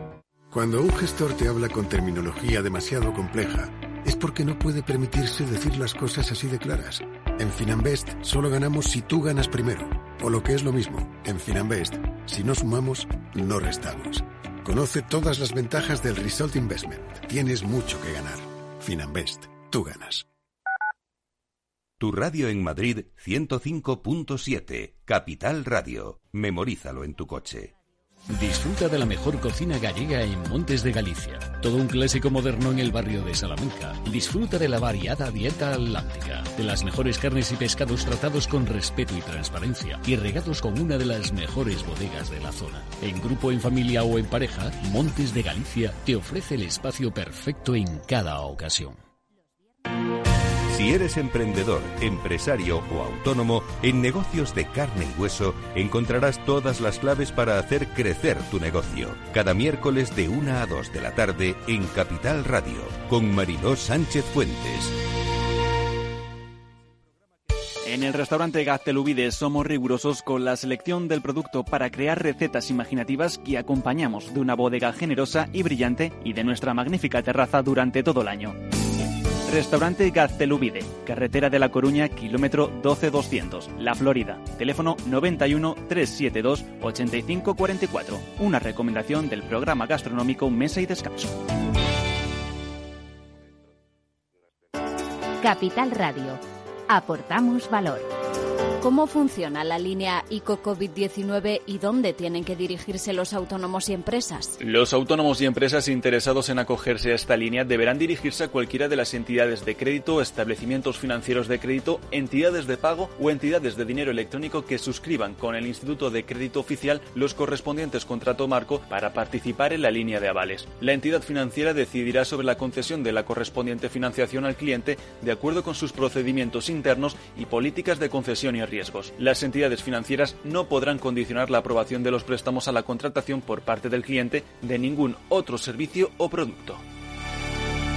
Cuando un gestor te habla con terminología demasiado compleja, es porque no puede permitirse decir las cosas así de claras. En Finanbest solo ganamos si tú ganas primero. O lo que es lo mismo, en Finanbest, si no sumamos, no restamos. Conoce todas las ventajas del Result Investment. Tienes mucho que ganar. Finanbest, tú ganas. Tu radio en Madrid 105.7, Capital Radio. Memorízalo en tu coche. Disfruta de la mejor cocina gallega en Montes de Galicia. Todo un clásico moderno en el barrio de Salamanca. Disfruta de la variada dieta atlántica, de las mejores carnes y pescados tratados con respeto y transparencia y regados con una de las mejores bodegas de la zona. En grupo, en familia o en pareja, Montes de Galicia te ofrece el espacio perfecto en cada ocasión. Si eres emprendedor, empresario o autónomo, en negocios de carne y hueso encontrarás todas las claves para hacer crecer tu negocio. Cada miércoles de 1 a 2 de la tarde en Capital Radio, con Mariló Sánchez Fuentes. En el restaurante Gaztelubides somos rigurosos con la selección del producto para crear recetas imaginativas que acompañamos de una bodega generosa y brillante y de nuestra magnífica terraza durante todo el año. Restaurante Gaztelubide, carretera de La Coruña, kilómetro 12200, La Florida. Teléfono 91 372 8544. Una recomendación del programa gastronómico Mesa y Descanso. Capital Radio. Aportamos valor. ¿Cómo funciona la línea ICO COVID-19 y dónde tienen que dirigirse los autónomos y empresas? Los autónomos y empresas interesados en acogerse a esta línea deberán dirigirse a cualquiera de las entidades de crédito, establecimientos financieros de crédito, entidades de pago o entidades de dinero electrónico que suscriban con el Instituto de Crédito Oficial los correspondientes contrato marco para participar en la línea de avales. La entidad financiera decidirá sobre la concesión de la correspondiente financiación al cliente de acuerdo con sus procedimientos internos y políticas de concesión y riesgos. Las entidades financieras no podrán condicionar la aprobación de los préstamos a la contratación por parte del cliente de ningún otro servicio o producto.